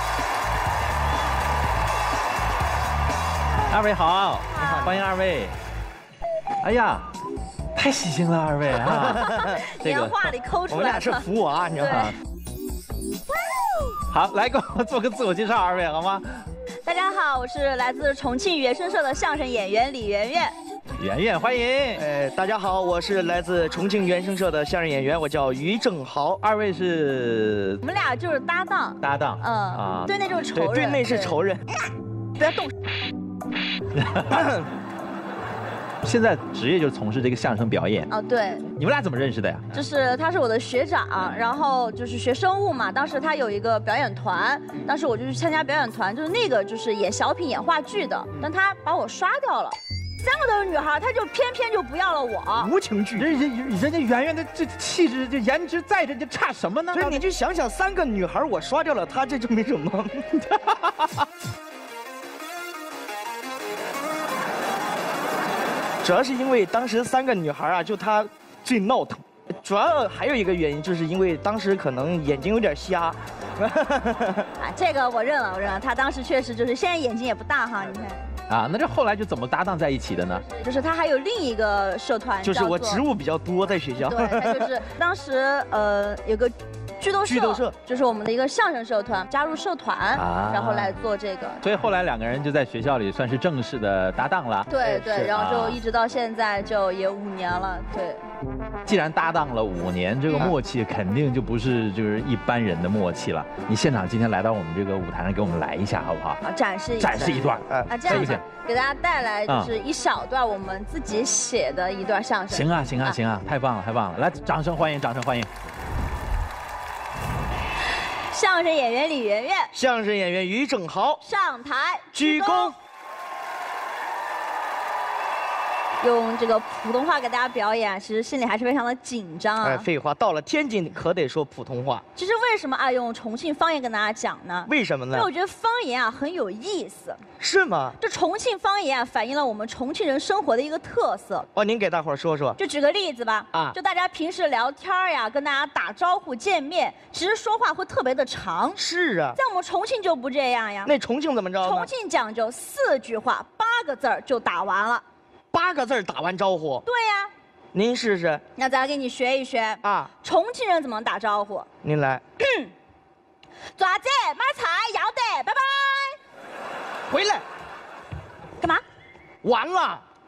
二位好，你好欢迎二位。哎呀，太喜庆了，二位啊！年画里抠出来我们俩是福啊，你知道吗？好，来给我做个自我介绍，二位好吗？大家好，我是来自重庆原声社的相声演员李圆圆。圆圆，欢迎。哎，大家好，我是来自重庆原声社的相声演员，我叫于正豪。二位是我们俩就是搭档，搭档，嗯啊，对内就是仇人，对内是仇人。不要动。现在职业就是从事这个相声表演。哦，对。你们俩怎么认识的呀？就是他是我的学长，然后就是学生物嘛。当时他有一个表演团，当时我就去参加表演团，就是那个就是演小品、演话剧的，但他把我刷掉了。三个都是女孩，他就偏偏就不要了我。无情剧，人人人家圆圆的这气质、这颜值在这，就差什么呢？所以你就想想，三个女孩我刷掉了她，这就没什么。主要是因为当时三个女孩啊，就她最闹腾。主要还有一个原因，就是因为当时可能眼睛有点瞎。啊，这个我认了，我认了。她当时确实就是，现在眼睛也不大哈，你看。啊，那这后来就怎么搭档在一起的呢？就是他还有另一个社团，就是我职务比较多，在学校。对，他就是当时呃有个。剧斗社，剧斗社就是我们的一个相声社团，加入社团，然后来做这个。所以后来两个人就在学校里算是正式的搭档了。对对，然后就一直到现在就也五年了。对，既然搭档了五年，这个默契肯定就不是就是一般人的默契了。你现场今天来到我们这个舞台上，给我们来一下好不好？啊，展示一展示一段。啊，这样给大家带来就是一小段我们自己写的一段相声。行啊，行啊，行啊，太棒了，太棒了！来，掌声欢迎，掌声欢迎。相声演员李媛媛，相声演员于正豪。上台鞠躬。用这个普通话给大家表演，其实心里还是非常的紧张啊。哎，废话，到了天津可得说普通话。其实为什么爱用重庆方言跟大家讲呢？为什么呢？因为我觉得方言啊很有意思。是吗？这重庆方言啊反映了我们重庆人生活的一个特色。哦，您给大伙儿说说。就举个例子吧。啊。就大家平时聊天呀，跟大家打招呼见面，其实说话会特别的长。是啊。在我们重庆就不这样呀。那重庆怎么着？重庆讲究四句话，八个字儿就打完了。八个字打完招呼。对呀，您试试。那咱给你学一学啊。重庆人怎么打招呼？您来。做啥子？买菜要得，拜拜。回来。干嘛？完了。